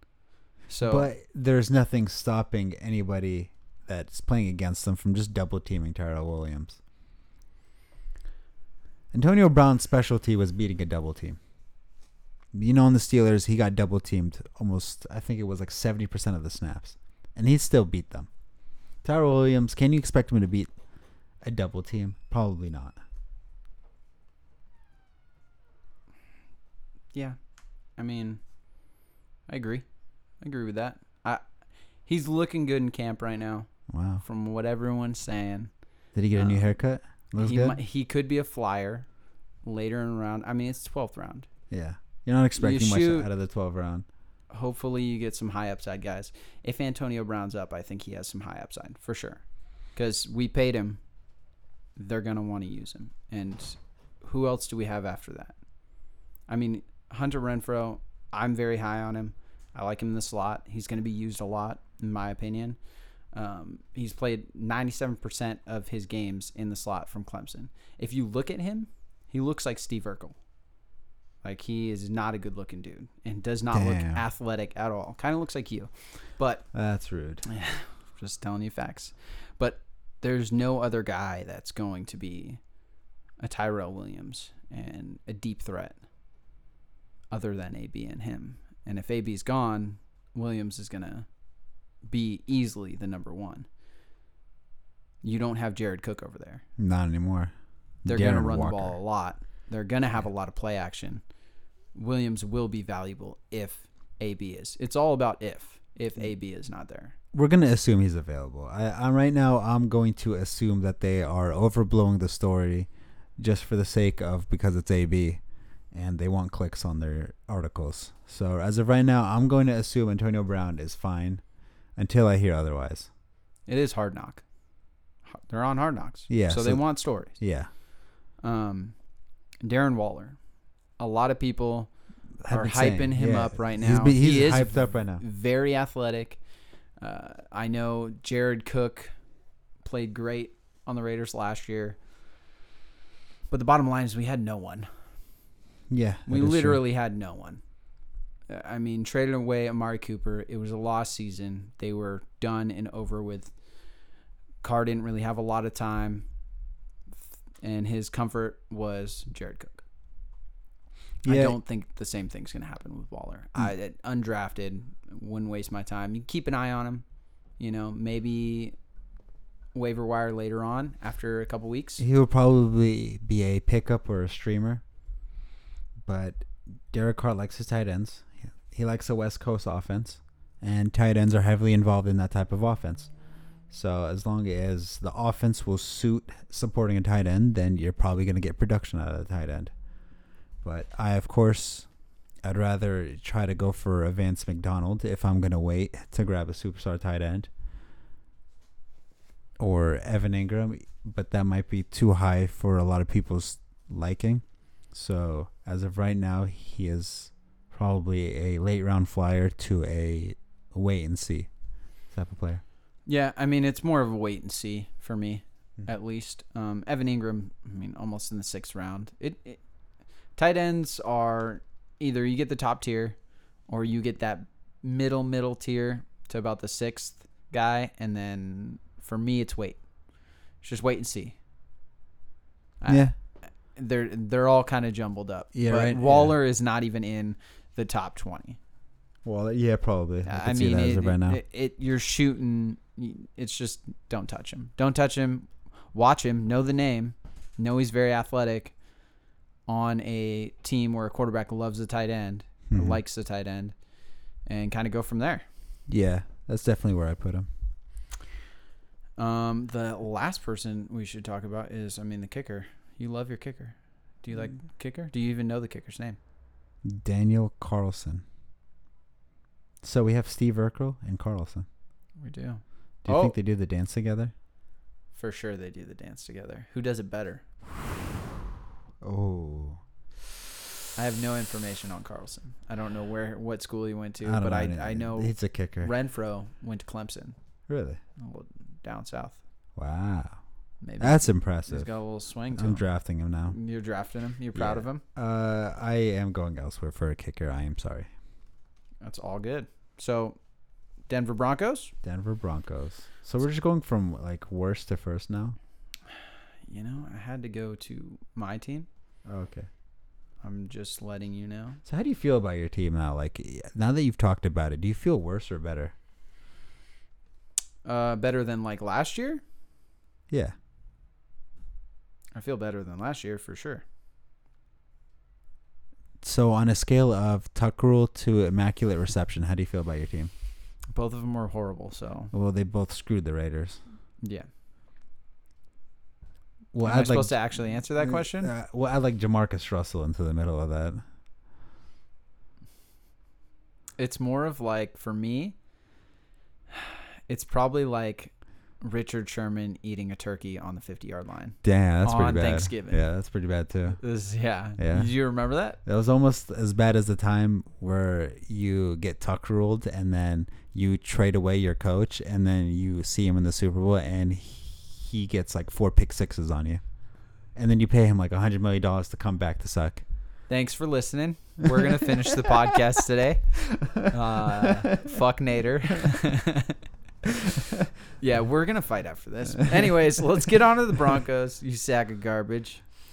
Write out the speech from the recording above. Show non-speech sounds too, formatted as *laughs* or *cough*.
So but there's nothing stopping anybody that's playing against them from just double teaming Tyrell Williams. Antonio Brown's specialty was beating a double team. You know, in the Steelers, he got double teamed almost, I think it was like 70% of the snaps. And he still beat them. Tyrell Williams, can you expect him to beat a double team? Probably not. yeah, I mean, I agree. I agree with that. I he's looking good in camp right now, Wow. from what everyone's saying. Did he get a new Um, haircut? Looks he good? might- he could be a flyer later in the round. I mean, it's 12th round. yeah. You're not expecting much shoot- out of the 12 round. hopefully you get some high upside guys. If Antonio Brown's up, I think he has some high upside for sure. Because we paid him, they're gonna want to use him. And who else do we have after that? I mean, Hunter Renfro, I'm very high on him. I like him in the slot. He's gonna be used a lot, in my opinion. Um, he's played 97% of his games in the slot from Clemson. If you look at him, he looks like Steve Urkel. Like he is not a good looking dude and does not look Damn. athletic at all. Kind of looks like you, but That's rude. just telling you facts. But there's no other guy that's going to be a Tyrell Williams and a deep threat other than AB and him. And if AB's gone, Williams is going to be easily the number one. You don't have Jared Cook over there. Not anymore. They're going to Darren run Walker. the ball a lot. They're going to have a lot of play action. Williams will be valuable if AB is. It's all about if if AB is not there. we're gonna assume he's available. I, I'm right now. I'm going to assume that they are overblowing the story, just for the sake of because it's AB, and they want clicks on their articles. So as of right now, I'm going to assume Antonio Brown is fine, until I hear otherwise. It is Hard Knock. H- They're on Hard Knocks. Yeah, So, so- they want stories. Yeah, Um, Darren Waller. A lot of people I've are been hyping saying, him yeah, up right he's now. been- he's he is hyped up right now. Very athletic. Uh, I know Jared Cook played great on the Raiders last year. But the bottom line is we had no one. yeah. We that is true. literally had no one. Uh, I mean, traded away Amari Cooper. It was a lost season. They were done and over with. Carr didn't really have a lot of time, and his comfort was Jared Cook. I Yeah. Hmm. don't think the same thing's going to happen with Waller. I uh, undrafted wouldn't waste my time. You keep an eye on him. You know, maybe waiver wire later on after a couple weeks. He'll probably be a pickup or a streamer. But Derek Carr likes his tight ends. He- He likes a West Coast offense, and tight ends are heavily involved in that type of offense. So as long as the offense will suit supporting a tight end, then you're probably going to get production out of the tight end. But I, of course, I'd rather try to go for a Vance McDonald if I'm going to wait to grab a superstar tight end or Evan Ingram, but that might be too high for a lot of people's liking. So as of right now, he is probably a late round flyer to a wait and see type of player. Yeah, I mean it's more of a wait and see for me, Mm. at least. Um, Evan Ingram, I mean, almost in the sixth round. It, it tight ends are either you get the top tier, or you get that middle middle tier to about the sixth guy, and then for me it's wait. It's just wait and see. I- yeah, They're they're all kind of jumbled up. Yeah, but right, yeah. Waller is not even in the top twenty. well, yeah, probably. I, I, can see mean, that it, as of right now. It, it- you're shooting. It's just don't touch him. Don't touch him. Watch him. Know the name. Know he's very athletic. On a team where a quarterback loves the tight end, or Mhm. likes the tight end, and kind of go from there. yeah, that's definitely where I put him. Um, the last person we should talk about is, I mean, the kicker. You love your kicker. Do you like Mm. kicker? Do you even know the kicker's name? Daniel Carlson. So we have Steve Urkel and Carlson. We do. Do you Oh. think they do the dance together? For sure, they do the dance together. Who does it better? Oh, I have no information on Carlson. I don't know where what school he went to, don't but I, know. I know it's a kicker. Renfro went to Clemson, really? well, down south. Wow, Maybe that's he's impressive. got a little swing to I'm him. drafting him now. You're drafting him. You're proud Yeah. of him. Uh, I am going elsewhere for a kicker. I am sorry. That's all good. So, Denver Broncos. Denver Broncos. So we're just going from like worst to first now. You know, I had to go to my team. Oh, Okay. I'm just letting you know. So how do you feel about your team now? Like y- now that you've talked about it, do you feel worse or better? Uh, better than like last year. Yeah. I feel better than last year for sure. So on a scale of tuck rule to immaculate reception, how do you feel about your team? Both of them were horrible. So, Well, they both screwed the Raiders. yeah. Well, Am I supposed to actually answer that question? Uh, well, I'd like Jamarcus Russell into the middle of that. it's more of like for me it's probably like richard sherman eating a turkey on the 50 yard line Damn, that's On pretty bad. Thanksgiving. Yeah, that's pretty bad too. this yeah Yeah. do you remember that It was almost as bad as the time where you get tuck ruled and then you trade away your coach and then you see him in the Super Bowl and he gets like four pick sixes on you. And then you pay him like a $100 million to come back to suck. thanks for listening we're gonna finish the podcast today uh, fuck nader *laughs* yeah we're gonna fight after this anyways let's get on to the broncos you sack of garbage